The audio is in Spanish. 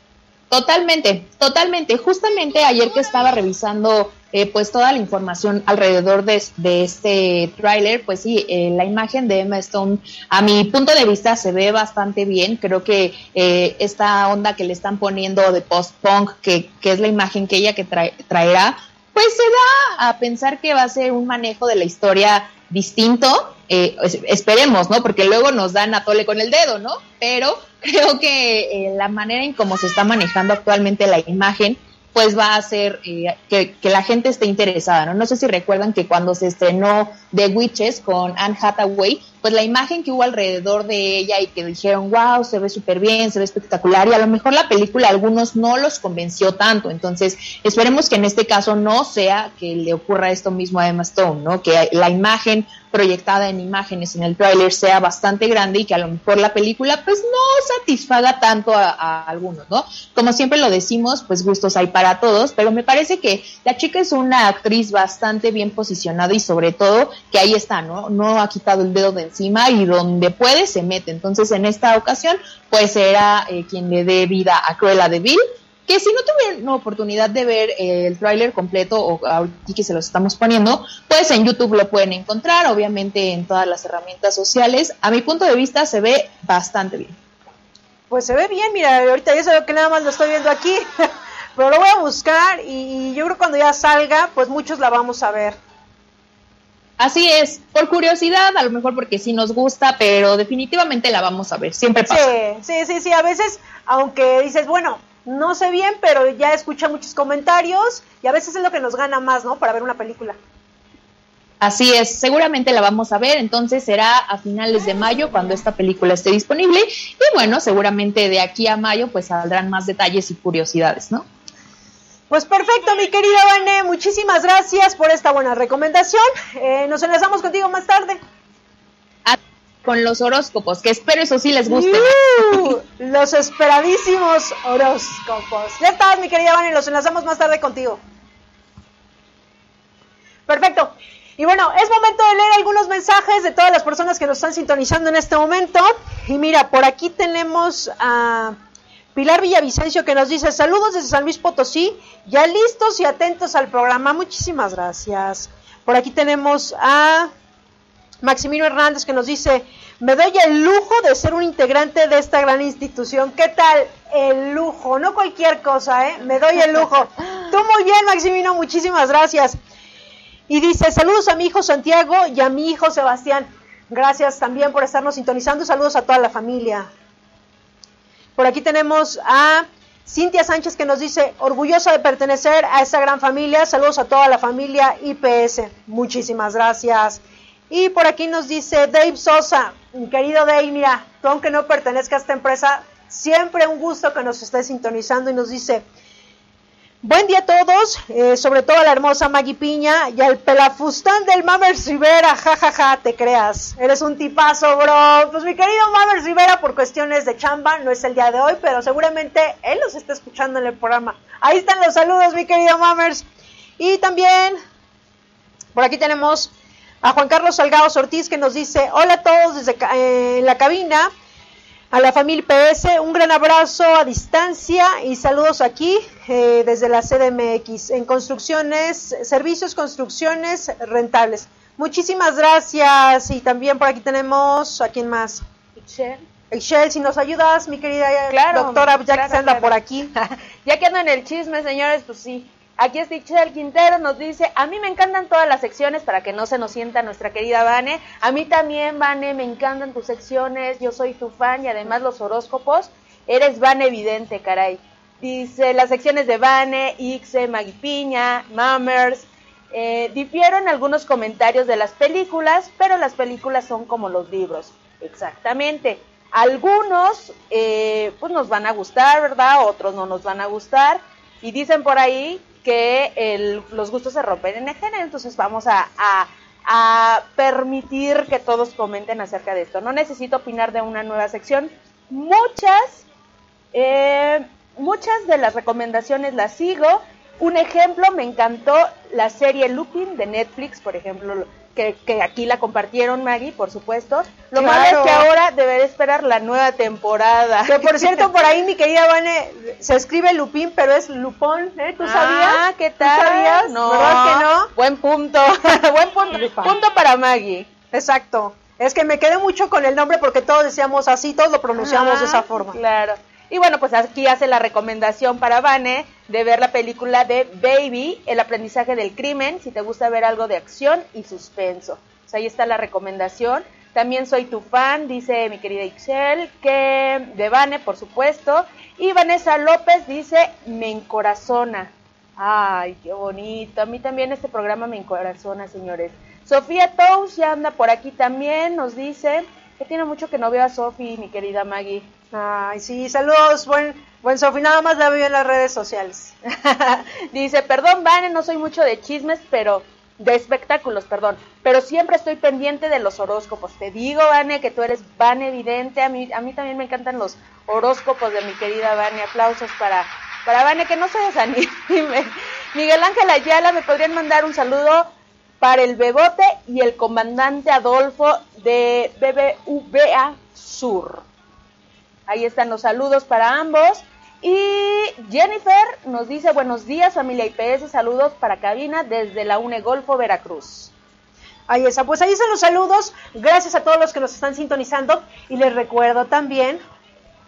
Totalmente, totalmente. Justamente ayer que estaba revisando eh, pues toda la información alrededor de, este tráiler, pues sí, eh, la imagen de Emma Stone a mi punto de vista se ve bastante bien. Creo que eh, esta onda que le están poniendo de post-punk, que, que, es la imagen que ella que traerá, pues se da a pensar que va a ser un manejo de la historia distinto. esperemos, ¿no? Porque luego nos dan a tole con el dedo, ¿no? Pero creo que eh, la manera en cómo se está manejando actualmente la imagen pues va a hacer eh, que, la gente esté interesada, ¿no? No sé si recuerdan que cuando se estrenó The Witches con Anne Hathaway, pues la imagen que hubo alrededor de ella y que dijeron, wow, se ve súper bien, se ve espectacular, y a lo mejor la película a algunos no los convenció tanto, entonces esperemos que en este caso no sea que le ocurra esto mismo a Emma Stone, ¿no? Que la imagen proyectada en imágenes en el tráiler sea bastante grande y que a lo mejor la película pues no satisfaga tanto a, algunos, ¿no? Como siempre lo decimos, pues gustos hay para todos, pero me parece que la chica es una actriz bastante bien posicionada y sobre todo que ahí está, ¿no? No ha quitado el dedo de encima y donde puede se mete. Entonces en esta ocasión pues será eh, quien le dé vida a Cruella de Vil que si no tuvieron oportunidad de ver el tráiler completo o aquí que se los estamos poniendo, pues en YouTube lo pueden encontrar, obviamente en todas las herramientas sociales. A mi punto de vista se ve bastante bien. Pues se ve bien, mira, ahorita ya sé que nada más lo estoy viendo aquí. Pero lo voy a buscar y yo creo que cuando ya salga, pues muchos la vamos a ver. Así es, por curiosidad, a lo mejor porque sí nos gusta, pero definitivamente la vamos a ver, siempre pasa. Sí, sí, sí, sí, a veces, aunque dices, bueno, no sé bien, pero ya escucha muchos comentarios y a veces es lo que nos gana más, ¿no? Para ver una película. Así es, seguramente la vamos a ver, entonces será a finales de mayo cuando esta película esté disponible y bueno, seguramente de aquí a mayo pues saldrán más detalles y curiosidades, ¿no? Pues perfecto, mi querida Vane, muchísimas gracias por esta buena recomendación. Eh, nos enlazamos contigo más tarde. con los horóscopos, que espero eso sí les guste. Uh, los esperadísimos horóscopos. Ya estás, mi querida Vane, los enlazamos más tarde contigo. Perfecto. Y bueno, es momento de leer algunos mensajes de todas las personas que nos están sintonizando en este momento. Y mira, por aquí tenemos a Pilar Villavicencio que nos dice saludos desde San Luis Potosí, ya listos y atentos al programa. Muchísimas gracias. Por aquí tenemos a Maximino Hernández que nos dice, me doy el lujo de ser un integrante de esta gran institución. ¿Qué tal? El lujo, no cualquier cosa, ¿eh? Me doy el lujo. Tú muy bien, Maximino, muchísimas gracias. Y dice, saludos a mi hijo Santiago y a mi hijo Sebastián. Gracias también por estarnos sintonizando. Saludos a toda la familia. Por aquí tenemos a Cintia Sánchez que nos dice, orgullosa de pertenecer a esta gran familia. Saludos a toda la familia IPS. Muchísimas gracias. Y por aquí nos dice Dave Sosa, querido Dave, mira, tú aunque no pertenezcas a esta empresa, siempre un gusto que nos estés sintonizando y nos dice, Buen día a todos, eh, sobre todo a la hermosa Maggie Piña y al pelafustán del Mamers Rivera, jajaja, ja, ja, te creas, eres un tipazo, bro. Pues mi querido Mamers Rivera, por cuestiones de chamba, no es el día de hoy, pero seguramente él los está escuchando en el programa. Ahí están los saludos, mi querido Mamers. Y también, por aquí tenemos a Juan Carlos Salgado Ortiz que nos dice, hola a todos desde eh, la cabina. A la familia PS, un gran abrazo a distancia y saludos aquí eh, desde la CDMX en construcciones, servicios, construcciones rentables. Muchísimas gracias y también por aquí tenemos a quién más. Excel. Excel, si nos ayudas, mi querida claro, doctora, ya claro, que se anda claro. por aquí. ya que ando en el chisme, señores, pues sí. Aquí está Ixchel Quintero, nos dice, a mí me encantan todas las secciones para que no se nos sienta nuestra querida Vane. A mí también, Vane, me encantan tus secciones, yo soy tu fan y además los horóscopos. Eres Vane evidente, caray. Dice, las secciones de Vane, Ixe, Magui Piña, Mammers. Eh, difieren algunos comentarios de las películas, pero las películas son como los libros. Exactamente. Algunos, eh, pues nos van a gustar, ¿verdad? Otros no nos van a gustar. Y dicen por ahí que el, los gustos se rompen en el género, entonces vamos a, permitir que todos comenten acerca de esto. No necesito opinar de una nueva sección. Muchas, eh, muchas de las recomendaciones las sigo. Un ejemplo, me encantó la serie Lupin de Netflix, por ejemplo, que, que aquí la compartieron Maggie, por supuesto. Lo Claro. malo es que ahora deberé esperar la nueva temporada. Que por cierto, por ahí mi querida Vane, se escribe Lupín, pero es Lupón, ¿eh? ¿Tú sabías? Ah, ¿qué ¿Tú tal? sabías? No. ¿Verdad que no? Buen punto. Buen punto. Punto para Maggie. Exacto. Es que me quedé mucho con el nombre porque todos decíamos así, todos lo pronunciamos de Ah, esa forma. Claro. Y bueno, pues aquí hace la recomendación para Vane de ver la película de Baby, El aprendizaje del crimen, si te gusta ver algo de acción y suspenso. Pues ahí está la recomendación. También soy tu fan, dice mi querida Ixchel, que de Vane, por supuesto. Y Vanessa López dice, me encorazona. Ay, qué bonito. A mí también este programa me encorazona, señores. Sofía Tous ya anda por aquí también, nos dice que tiene mucho que no veo a Sofi, mi querida Maggie. Ay, sí, saludos, buen, buen Sofi, nada más la veo en las redes sociales. Dice, perdón, Vane, no soy mucho de chismes, pero de espectáculos, perdón, pero siempre estoy pendiente de los horóscopos. Te digo, Vane, que tú eres Vane evidente. A mí, a mí también me encantan los horóscopos de mi querida Vane. Aplausos para, para Vane, que no se desanime. Miguel Ángel Ayala, me podrían mandar un saludo para el Bebote y el comandante Adolfo de BBVA Sur. Ahí están los saludos para ambos. Y Jennifer nos dice buenos días familia IPS, saludos para cabina desde la UNE Golfo Veracruz. Ahí está, pues ahí están los saludos. Gracias a todos los que nos están sintonizando. Y les recuerdo también